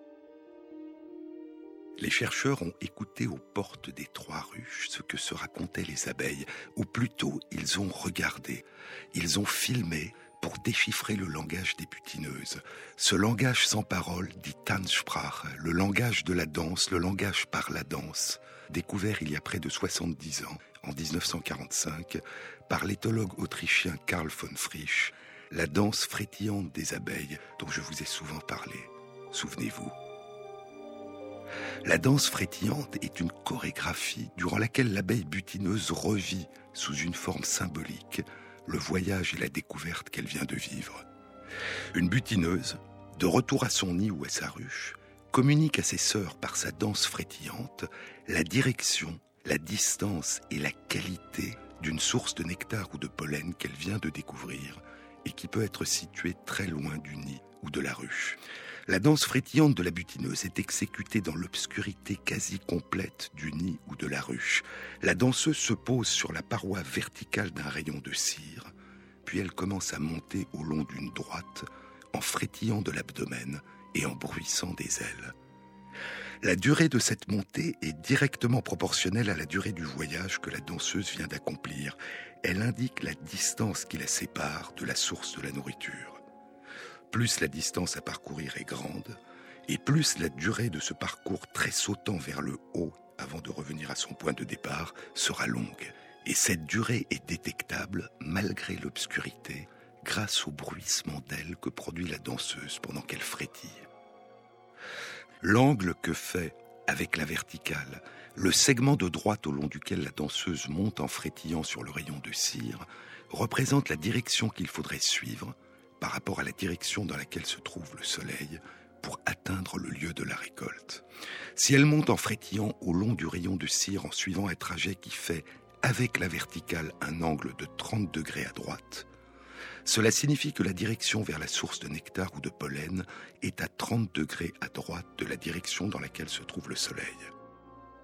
Les chercheurs ont écouté aux portes des trois ruches ce que se racontaient les abeilles, ou plutôt ils ont regardé, ils ont filmé pour déchiffrer le langage des butineuses. Ce langage sans parole dit Tanzsprache, le langage de la danse, le langage par la danse, découvert il y a près de 70 ans, en 1945, par l'éthologue autrichien Karl von Frisch, la danse frétillante des abeilles dont je vous ai souvent parlé. Souvenez-vous. La danse frétillante est une chorégraphie durant laquelle l'abeille butineuse revit sous une forme symbolique le voyage et la découverte qu'elle vient de vivre. Une butineuse, de retour à son nid ou à sa ruche, communique à ses sœurs par sa danse frétillante la direction, la distance et la qualité d'une source de nectar ou de pollen qu'elle vient de découvrir et qui peut être située très loin du nid ou de la ruche. La danse frétillante de la butineuse est exécutée dans l'obscurité quasi complète du nid ou de la ruche. La danseuse se pose sur la paroi verticale d'un rayon de cire, puis elle commence à monter au long d'une droite en frétillant de l'abdomen et en bruissant des ailes. La durée de cette montée est directement proportionnelle à la durée du voyage que la danseuse vient d'accomplir. Elle indique la distance qui la sépare de la source de la nourriture. Plus la distance à parcourir est grande, et plus la durée de ce parcours très sautant vers le haut avant de revenir à son point de départ sera longue. Et cette durée est détectable malgré l'obscurité grâce au bruissement d'ailes que produit la danseuse pendant qu'elle frétille. L'angle que fait, avec la verticale, le segment de droite au long duquel la danseuse monte en frétillant sur le rayon de cire représente la direction qu'il faudrait suivre par rapport à la direction dans laquelle se trouve le soleil pour atteindre le lieu de la récolte. Si elle monte en frétillant au long du rayon de cire en suivant un trajet qui fait, avec la verticale, un angle de 30 degrés à droite, cela signifie que la direction vers la source de nectar ou de pollen est à 30 degrés à droite de la direction dans laquelle se trouve le soleil.